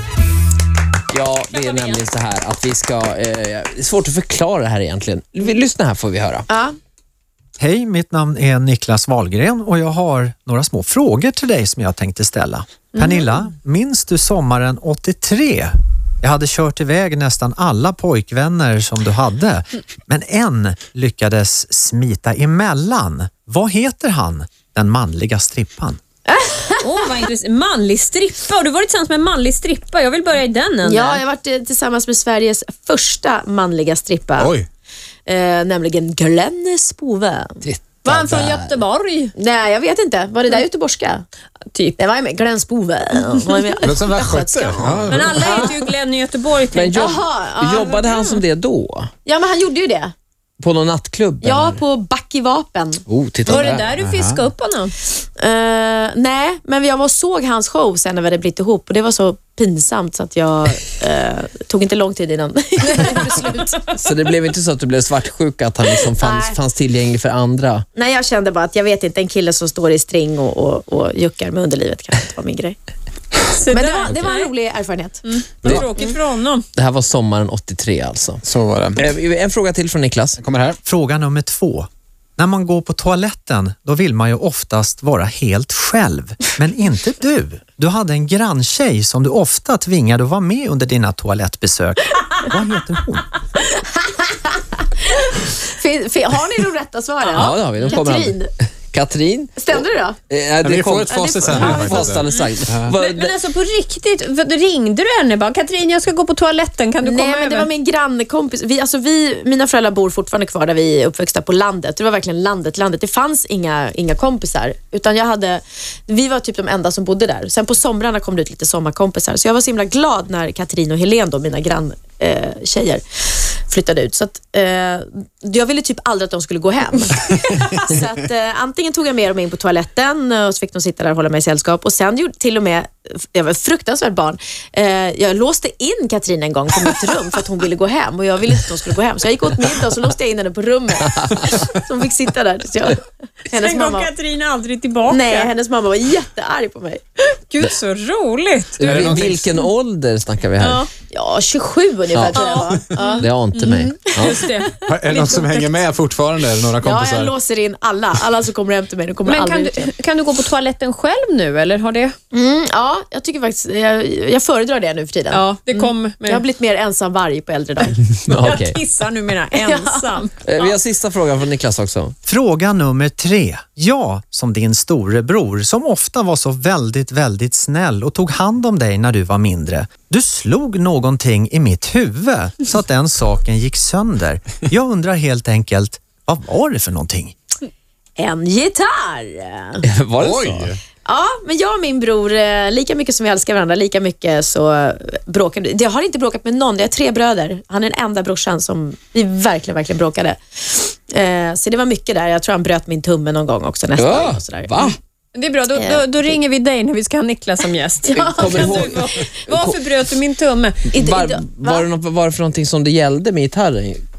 Ja, det är igen. nämligen så här att vi ska... Eh, det är svårt att förklara det här egentligen. Vi- Lyssna här får vi höra. Ja. Hej, mitt namn är Niklas Wahlgren och jag har några små frågor till dig som jag tänkte ställa. Pernilla, minns du sommaren 83? Jag hade kört iväg nästan alla pojkvänner som du hade, men en lyckades smita emellan. Vad heter han, den manliga strippan? Åh, vad intressant. Manlig strippa. Har du varit tillsammans med en manlig strippa? Jag vill börja i den änden. Ja, jag har varit eh, tillsammans med Sveriges första manliga strippa, Oj. eh, nämligen Glenn Spove. Titta Var han från där. Göteborg? Mm. Nej, jag vet inte. Var det där göteborgska? Typ. Det var ju med Glenn Spove. Var ju med- Det låter som västgöte. Men Ja. alla heter ju Glenn i Göteborg. typ. Men tänkte jag. jobb, Jaha, ja, jobbade han som det då? Ja, men han gjorde ju det. På någon nattklubb? Ja, eller? på Back i vapen. Oh, titta Var det där du fiskade upp honom? Eh, nej, men jag var och såg hans show sen när vi hade blivit ihop och det var så pinsamt så att jag eh, tog inte lång tid innan beslut. Så det blev inte så att du blev svartsjuk, att han liksom fanns, Nej. fanns tillgänglig för andra? Nej, jag kände bara att jag vet inte, en kille som står i string och, och, och juckar med underlivet kanske inte var min grej. Se Men det där. var, det var en Nej, rolig erfarenhet. vad Tråkigt för honom. Det här var sommaren 83 alltså. Så var det. Eh, En fråga till från Niklas. Den kommer här. Fråga nummer två. När man går på toaletten, då vill man ju oftast vara helt själv. Men inte du. Du hade en granntjej som du ofta tvingade att vara med under dina toalettbesök. Vad heter hon? Fin, fin, har ni de rätta svaren? Ja, det har vi. De kommer Katrin, aldrig. Katrin? stämde det då? Eh, nej, vi får kom- ett facit sen. Ja, Ja, vi får faktiskt. facit alldeles strax. Men, men alltså på riktigt, vad- ringde du henne bara “Katrin, jag ska gå på toaletten, kan du Nej, komma men det över?” var min grannkompis. Vi, alltså vi, mina föräldrar bor fortfarande kvar där vi är uppväxta på landet. Det var verkligen landet, landet. Det fanns inga, inga kompisar. Utan jag hade, vi var typ de enda som bodde där. Sen på somrarna kom det ut lite sommarkompisar. Så jag var så himla glad när Katrin och Helene, då, mina granntjejer, eh, tjejer, flyttade ut. Så att, eh, jag ville typ aldrig att de skulle gå hem. så att, eh, antingen tog jag med dem in på toaletten eh, och så fick de sitta där och hålla mig i sällskap. Och sen gjorde till och med, jag var ett fruktansvärt barn, eh, jag låste in Katrin en gång på mitt rum för att hon ville gå hem och jag ville inte att hon skulle gå hem. Så jag gick åt middag och så låste jag in henne på rummet. Så hon fick sitta där tills jag... Hennes Sen kom mamma, Katrin aldrig tillbaka. nej, hennes mamma var jättearg på mig. Gud, så roligt. Du, Är det vil- någonting- vilken ålder snackar vi här? Ja, 27 ungefär Ja. tror jag var. Ja. Det ante mig. Ja. Just det. Har- Är det något som hänger med fortfarande? Är det Några Ja, jag kompisar? låser in alla. Alla som kommer hem till mig, de kommer Men aldrig kan ut du, igen. kan du gå på toaletten själv nu eller har det... Mm, ja, jag tycker faktiskt, jag, jag föredrar det nu för tiden. det kom med... Mm. Jag har blivit mer ensamvarg på äldre dag. Ja, okej. Jag kissar numera ensam. Eh, Vi har sista frågan från Niklas också. Fråga nummer tre. Jag, som din storebror, som ofta var så väldigt, väldigt snäll och tog hand om dig när du var mindre. Du slog någonting i mitt huvud så att den saken gick sönder. Jag undrar helt enkelt, vad var det för någonting? En gitarr! Var det så? Oj! Ja, men jag och min bror, eh, lika mycket som vi älskar varandra, lika mycket så eh, bråkar vi. Jag har inte bråkat med någon, jag har tre bröder. Han är den enda brorsan som vi verkligen, verkligen bråkade. Eh, så det var mycket där. Jag tror han bröt min tumme någon gång också nästa gång. Ja, Och sådär. va? Det är bra, då, då, Ja. då ringer vi dig när vi ska ha Niklas som gäst. Kommer du ihåg, Varför bröt du min tumme? Inte- var, inte- va? var, det något, var det för någonting som det gällde med gitarren?